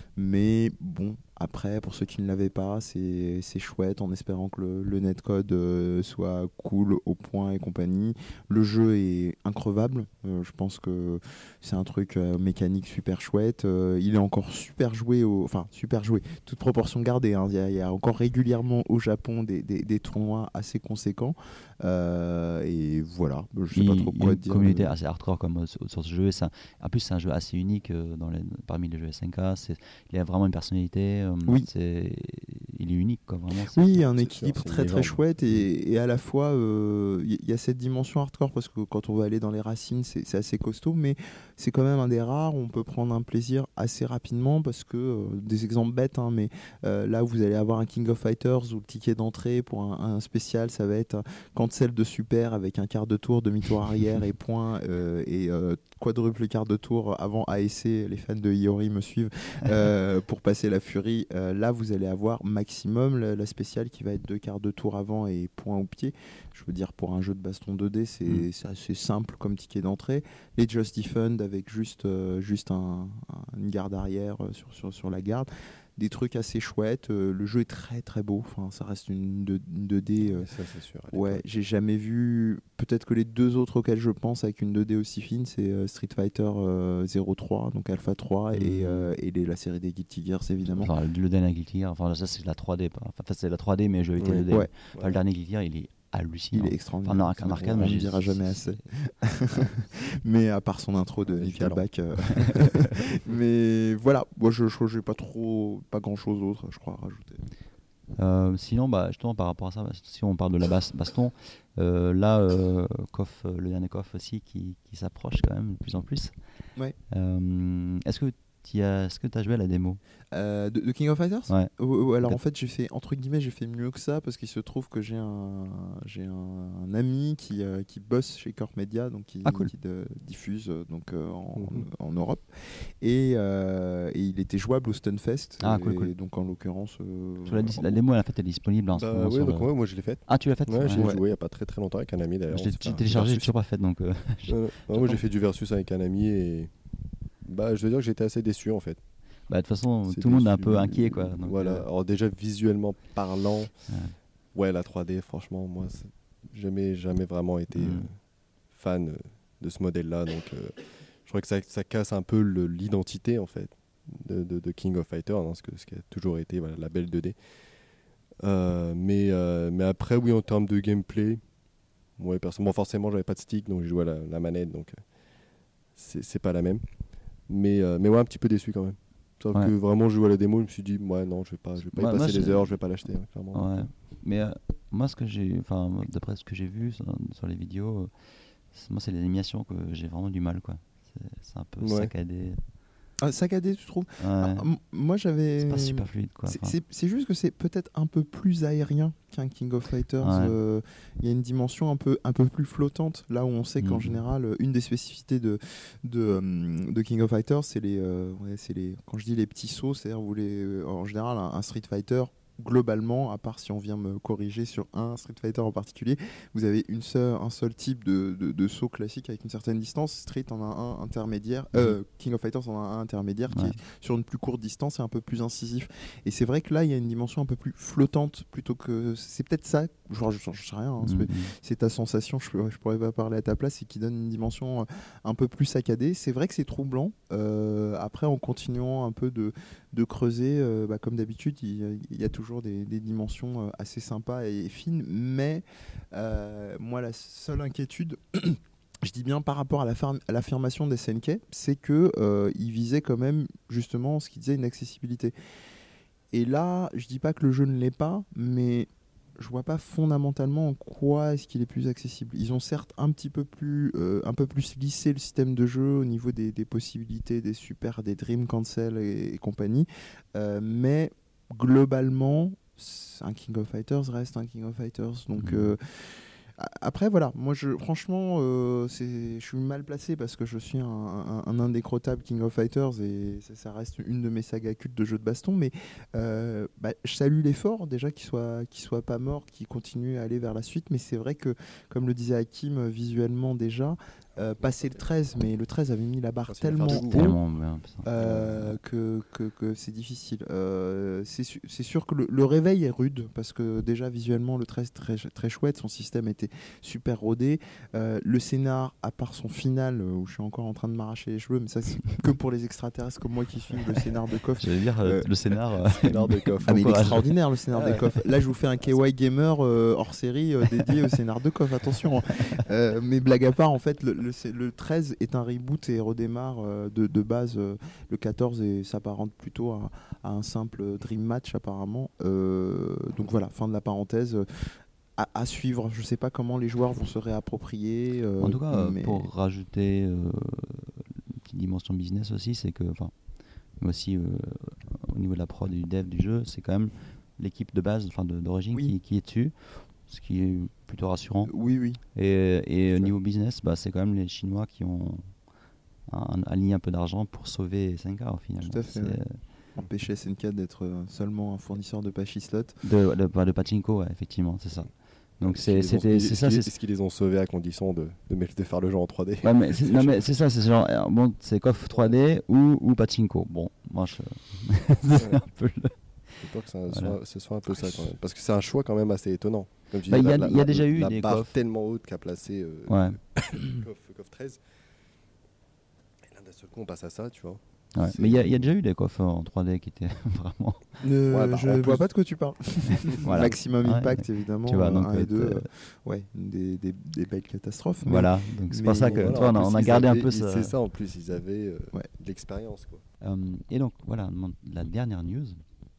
mais bon après pour ceux qui ne l'avaient pas c'est c'est chouette en espérant que le, le netcode euh, soit cool au point et compagnie le jeu est increvable Euh, je pense que c'est un truc euh, mécanique super chouette. Il est encore super joué, au... enfin super joué, toute proportion gardée. hein. Il, y a, il y a encore régulièrement au Japon des, des- des tournois assez conséquents. Et voilà, je sais il, pas trop il y a quoi une dire. communauté assez hardcore comme sur, ce jeu. et ça- en plus, c'est un jeu assez unique dans les, parmi les jeux SNK. C'est- Il a vraiment une personnalité. Oui. c'est- Il est unique, quoi, vraiment. Oui, un équilibre sûr, très très chouette et, et à la fois euh, il y, y a cette dimension hardcore parce que quand on va aller dans les racines c'est assez costaud mais c'est quand même un des rares où on peut prendre un plaisir assez rapidement parce que euh, des exemples bêtes hein, mais euh, là vous allez avoir un King of Fighters où le ticket d'entrée pour un, un spécial ça va être cancel de super avec un quart de tour, demi-tour arrière et point et quadruple quart de tour avant ASC les fans de Iori me suivent pour passer la furie. Euh, là, vous allez avoir maximum la, la spéciale qui va être deux quarts de tour avant et point au pied. Je veux dire, pour un jeu de baston 2D, c'est Mm. c'est assez simple comme ticket d'entrée. Les Just Defend avec juste, euh, juste un- un- une garde arrière euh, sur, sur, sur la garde. Des trucs assez chouettes. Euh, le jeu est très très beau. Enfin, ça reste une, deux- une 2D. euh, Ça, c'est sûr. Ouais, j'ai jamais vu. Peut-être que les deux autres auxquels je pense avec une 2D aussi fine, c'est euh, Street Fighter euh, 03, donc Alpha 3, et, euh, et les- la série des Guilty Gears évidemment. Enfin, le dernier Guilty Gear, enfin, ça c'est la 3D. pas- Enfin, c'est la 3D, mais jeu vidéo Ouais. 2D. Ouais. Enfin, le dernier Guilty Gear, il est hallucinant. il est extraordinaire. Enfin, non, en arcade, on ne dira jamais assez. Mais à part son intro de Ouais, Nickelback. euh, Mais voilà, moi je n'ai pas trop, pas grand chose d'autre, je crois, à rajouter. Euh, sinon, bah, justement, par rapport à ça, bah, si on parle de la bas- baston, euh, là, euh, le dernier KOF aussi qui, qui s'approche quand même de plus en plus. Ouais. Est-ce que as, est-ce que as joué à la démo Euh, de, de King of Fighters Ouais. Oh, oh, alors en fait j'ai fait entre guillemets j'ai fait mieux que ça parce qu'il se trouve que j'ai un j'ai un, un ami qui, euh, qui bosse chez Corp Media donc qui, Ah, cool. qui de- diffuse euh, donc euh, en, Mhm. en Europe et, euh, et il était jouable au Stunfest Ah, cool, cool. donc en l'occurrence euh, Tu La démo, en fait, elle est disponible en ce Bah, moment. ouais, donc le- ouais, moi je l'ai faite. Ah, tu l'as faite Ouais, j'ai Ouais. joué il n'y a pas très très longtemps avec un ami d'ailleurs. Je l'ai téléchargé, j'ai versus. toujours pas fait. Donc, euh, je- Non, non. Ouais, moi j'ai fait du versus avec un ami et bah je veux dire que j'étais assez déçu en fait. bah, de toute façon, tout le monde est un peu inquiet. Quoi, donc, voilà. euh, Alors déjà visuellement parlant, Ouais. la 3D franchement moi jamais jamais vraiment été euh, fan euh, de ce modèle-là donc euh, je crois que ça, ça casse un peu l'identité en fait de, de- de King of Fighters, hein, ce, que, ce qui a toujours été voilà, la belle 2D. Euh, mais, euh, mais après oui en termes de gameplay, ouais personnellement forcément j'avais pas de stick donc j'ai joué à la, la manette donc c'est pas la même. Mais euh, mais ouais un petit peu déçu quand même. Sauf Ouais. que vraiment je jouais à la démo, je me suis dit ouais non je vais pas je vais pas y passer j'ai- heures, je vais pas l'acheter hein, clairement. Ouais. Mais euh, moi, ce que j'ai, enfin, d'après ce que j'ai vu sur, sur les vidéos, euh, moi, c'est les animations que j'ai vraiment du mal, quoi. C'est- un peu Ouais. saccadé. Ah, saccadé tu trouves Ouais. Ah, moi j'avais c'est pas super fluide, quoi. C'est- juste que c'est peut-être un peu plus aérien qu'un King of Fighters. Ouais. euh, Il y a une dimension un peu, un peu plus flottante, là où on sait qu'en Mhm. général, euh, une des spécificités de, de, euh, de King of Fighters, c'est les, euh, ouais, les. Quand je dis les petits sauts, c'est-à-dire vous les, en général, un, un Street Fighter. Globalement, à part si on vient me corriger sur un Street Fighter en particulier, vous avez une seule, un seul type de, de, de saut classique avec une certaine distance. Street en a un intermédiaire, euh, King of Fighters en a un intermédiaire qui est sur une plus courte distance et un peu plus incisif. Et c'est vrai que là, il y a une dimension un peu plus flottante plutôt que. C'est peut-être ça, genre, je, je sais rien, hein, c'est- mhm. c'est ta sensation, je, je pourrais pas parler à ta place, et qui donne une dimension euh, un peu plus saccadée. C'est vrai que c'est troublant. Euh, après, en continuant un peu de, de creuser, euh, bah, comme d'habitude, il, il y a toujours des, des dimensions assez sympas et fines, mais euh, moi, la seule inquiétude. Je dis bien par rapport à l'affirmation des SNK, c'est que euh, il visait quand même justement ce qu'il disait une accessibilité. Et là, je dis pas que le jeu ne l'est pas, mais je vois pas fondamentalement en quoi est-ce qu'il est plus accessible. Ils ont certes un petit peu plus, euh, un peu plus lissé le système de jeu au niveau des, des possibilités, des super, des Dream Cancel et, et compagnie, euh, mais globalement, un King of Fighters reste un King of Fighters. Donc Mhm. Après, voilà, moi, je, franchement, euh, je suis mal placé parce que je suis un, un- indécrottable King of Fighters et ça, reste une de mes sagas cultes de jeux de baston. Mais euh, bah, je salue l'effort, déjà, qu'il soit, qu'il soit pas mort, qu'il continue à aller vers la suite. Mais c'est vrai que, comme le disait Hakim, euh, visuellement déjà, euh, passer le 13, mais le 13 avait mis la barre tellement haut. Euh, que, que, que c'est difficile. Euh, c'est su- sûr que le, le réveil est rude parce que déjà visuellement le 13 très, très chouette, son système était super rodé. Euh, le scénar, à part son final où je suis encore en train de m'arracher les cheveux, mais ça c'est que pour les extraterrestres comme moi qui suivent le scénar de Koff. J'allais dire euh, le scénar. Scénar de coffre. Ah mais il est extraordinaire le scénar Ah de. Koff. Là je vous fais un KY Gamer hors série dédié au scénar de Koff, attention. Euh, mais blague à part, en fait le, le, le 13 est un reboot et redémarre euh, de, de base euh, le 14 et s'apparente plutôt à, à un simple Dream Match apparemment. Euh, donc voilà, fin de la parenthèse. À, à suivre, je sais pas comment les joueurs vont se réapproprier. euh, En tout cas, mais- pour rajouter euh, une petite dimension business aussi, c'est que, enfin, aussi euh, au niveau de la prod et du dev du jeu, c'est quand même l'équipe de base, enfin d'origine, Oui. qui, qui est dessus, ce qui est plutôt rassurant. Oui, oui. Et, et niveau business, bah, c'est quand même les Chinois qui ont un- aligné un peu d'argent pour sauver SNK au final. Tout à fait, ouais. Empêcher SNK d'être euh, seulement un fournisseur de Pachyslot. De, de, bah, de pachinko, ouais, effectivement, c'est ça. Donc c'est ça, c'est qu'ils- les ont sauvés à condition de, de, faire le jeu en 3D Ouais, mais c'est- non, mais c'est ça, c'est genre, euh, bon, c'est KOF 3D ou, ou Pachinko. Bon, moi, je... c'est un peu le- J'ai peur que ça Voilà. soit, ce soit un peu ça quand même. Parce que c'est un choix quand même assez étonnant. Comme tu Bah, dis, il y a- la- il y a la- déjà eu la des barre coffres. tellement haute qu'a placé euh, Ouais, Coff, Coff 13. Et là, d'un seul coup, on passe à ça, tu vois. ouais. Mais il y, a- il y a déjà eu des KOF en 3D qui étaient vraiment. Euh, Ouais, bah, je en vois plus- pas de quoi tu parles. Voilà. Maximum Ouais, Impact, évidemment. tu vois, donc, 1 et euh, 2. euh, ouais, des, des, des belles catastrophes. mais- Voilà, donc c'est pour ça que voilà, vois, on a, on gardé un peu ça. C'est ça en plus, ils avaient euh, Ouais. de l'expérience. quoi. Euh, et donc voilà, la dernière news